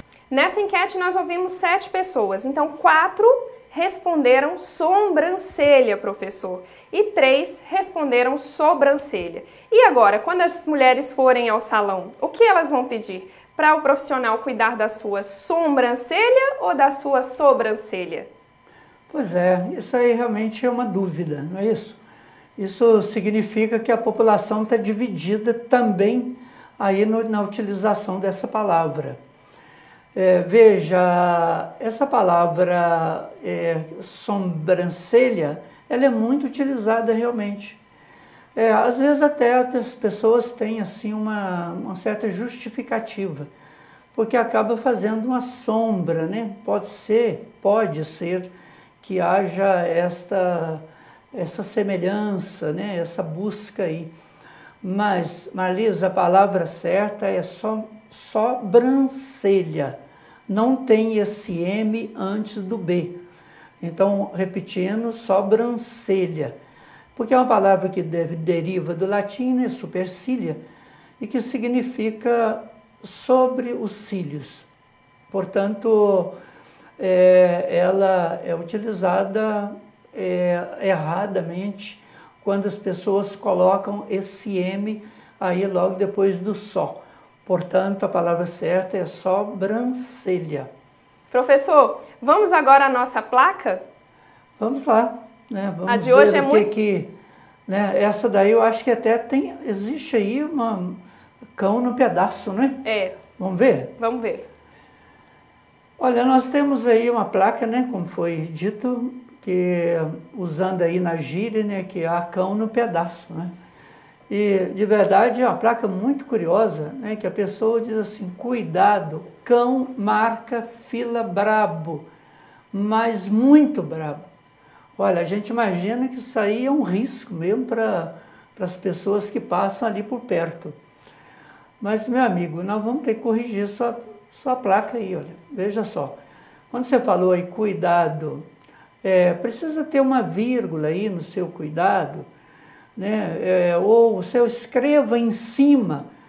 Nessa enquete nós ouvimos sete pessoas, então quatro responderam sobrancelha, professor, e três responderam sobrancelha. E agora, quando as mulheres forem ao salão, o que elas vão pedir? Para o profissional cuidar da sua sobrancelha ou da sua sobrancelha? Pois é, isso aí realmente é uma dúvida, não é isso? Isso significa que a população está dividida também aí no, na utilização dessa palavra. É, veja, essa palavra é, sobrancelha, ela é muito utilizada realmente. É, às vezes até as pessoas têm assim uma, uma certa justificativa, porque acaba fazendo uma sombra, né? Pode ser, pode ser que haja esta, essa semelhança, né? essa busca aí. Mas, Marlisa, a palavra certa é só sobrancelha. Não tem esse M antes do B. Então, repetindo, sobrancelha. Porque é uma palavra que deve, deriva do latim, né, supercília, e que significa sobre os cílios. Portanto, é, ela é utilizada é, erradamente quando as pessoas colocam esse M aí logo depois do só. Portanto, a palavra certa é sobrancelha. Professor, vamos agora à nossa placa? Vamos lá. Né? Vamos a de hoje é muito... Que, né? Essa daí eu acho que até tem, existe aí uma cão no pedaço, né? É. Vamos ver? Vamos ver. Olha, nós temos aí uma placa, né, como foi dito, que usando aí na gíria, né, que há cão no pedaço, né? E, de verdade, é uma placa muito curiosa, né, que a pessoa diz assim, cuidado, cão marca fila brabo, mas muito brabo. Olha, a gente imagina que isso aí é um risco mesmo para as pessoas que passam ali por perto. Mas, meu amigo, nós vamos ter que corrigir sua, sua placa aí, olha. Veja só. Quando você falou aí, cuidado, é, precisa ter uma vírgula aí no seu cuidado, né? É, ou o seu escreva em cima,